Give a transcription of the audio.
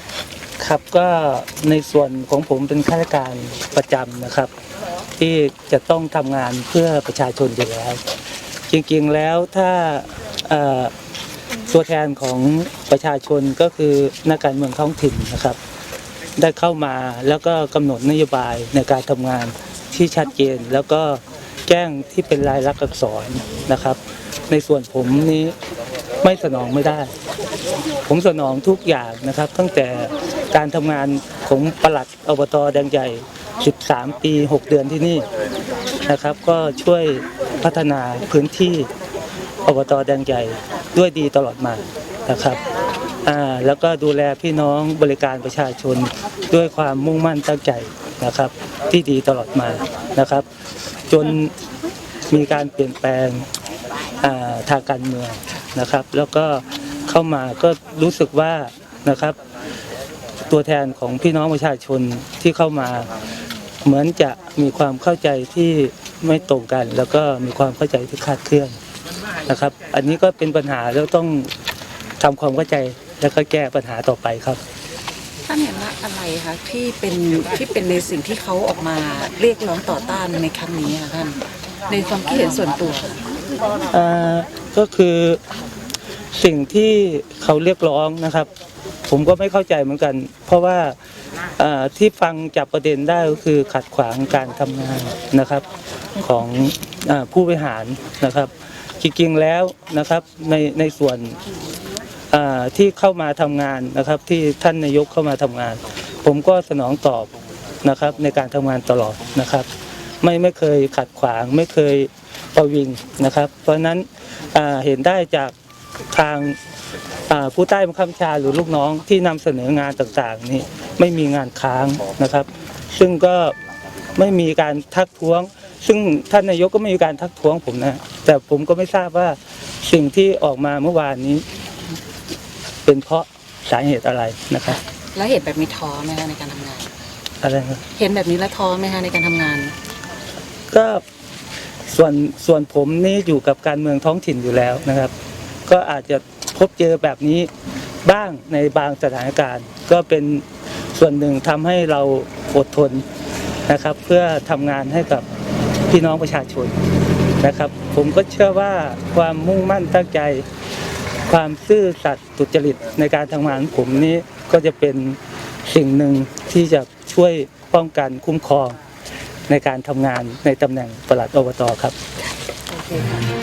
ครับก็ในส่วนของผมเป็นข้าราชการประจำนะครับ ที่จะต้องทำงานเพื่อประชาชนอยู่แล้ว จริงๆแล้วถ้าตัวแทนของประชาชนก็คือนักการเมืองท้องถิ่นนะครับ ได้เข้ามาแล้วก็กำหนดนโยบายในการทำงานที่ชัดเจน แล้วก็แจ้งที่เป็นลายลักษณ์อักษรนะครับ ในส่วนผมนี้ไม่สนองไม่ได้ ผมสนองทุกอย่างนะครับ ตั้งแต่ การทำงานของปลัดอบตแดงใหญ่ 13 ปี 6 เดือนที่นี่นะครับ ก็ช่วยพัฒนาพื้นที่อบตแดงใหญ่ด้วยดีตลอดมานะครับอ่าแล้วก็ดูแลพี่น้องบริการประชาชนด้วยความมุ่งมั่นตั้งใจนะครับ ที่ดีตลอดมานะครับ จนมีการเปลี่ยนแปลงทางการเมืองนะครับ แล้วก็เข้ามาก็รู้สึกว่านะครับ ตัวแทนของพี่น้องประชาชนที่เข้ามา เหมือนจะมีความเข้าใจที่ไม่ตรงกัน แล้วก็มีความเข้าใจที่คลาดเคลื่อนนะครับ อันนี้ก็เป็นปัญหาแล้วต้องทำความเข้าใจแล้วก็แก้ปัญหาต่อไปครับท่านเห็นว่าอะไรคะที่เป็นที่เป็นในสิ่งที่เขาออกมาเรียกร้องต่อต้านในครั้งนี้ค่ะท่านในความคิดเห็นส่วนตัวอ่าก็คือสิ่งที่เขาเรียกร้องนะครับ ผมก็ไม่เข้าใจเหมือนกัน เพราะว่าที่ฟังจับประเด็นได้ก็คือขัดขวางการทำงานนะครับของอผู้บริหารนะครับจริงๆแล้วนะครับในในส่วนที่เข้ามาทำงานนะครับ ที่ท่านนายกเข้ามาทำงาน ผมก็สนองตอบนะครับในการทำงานตลอดนะครับ ไม่ไม่เคยขัดขวางไม่เคยประวิงนะครับ เพราะนั้นเห็นได้จากทาง ผู้ใต้บังคับบัญชาหรือลูกน้องที่นำเสนองานต่างๆ นี่ไม่มีงานค้างนะครับ ซึ่งก็ไม่มีการทักท้วง ซึ่งท่านนายกก็ไม่มีการทักท้วงผมนะ แต่ผมก็ไม่ทราบว่าสิ่งที่ออกมาเมื่อวานนี้ เป็นเพราะสาเหตุอะไรนะครับ แล้วเห็นแบบนี้ท้อไหมคะในการทำงานอะไรนะเห็นแบบนี้แล้วท้อไหมคะในการทำงาน ก็ส่วนส่วนผมนี่อยู่กับการเมืองท้องถิ่นอยู่แล้วนะครับ ก็อาจจะพ บเจอแบบนี้บ้างในบางสถานการณ์ ก็เป็นส่วนหนึ่งทำให้เราอดทนนะครับ เพื่อทำงานให้กับพี่น้องประชาชนนะครับ ผมก็เชื่อว่าความมุ่งมั่นตั้งใจ ความซื่อสัตย์สุจริตในการทำงานของผมนี้ก็จะเป็นสิ่งหนึ่งที่จะช่วยป้องกันคุ้มครองในการทำงานในตำแหน่งปลัดอบตครับ โอเคค่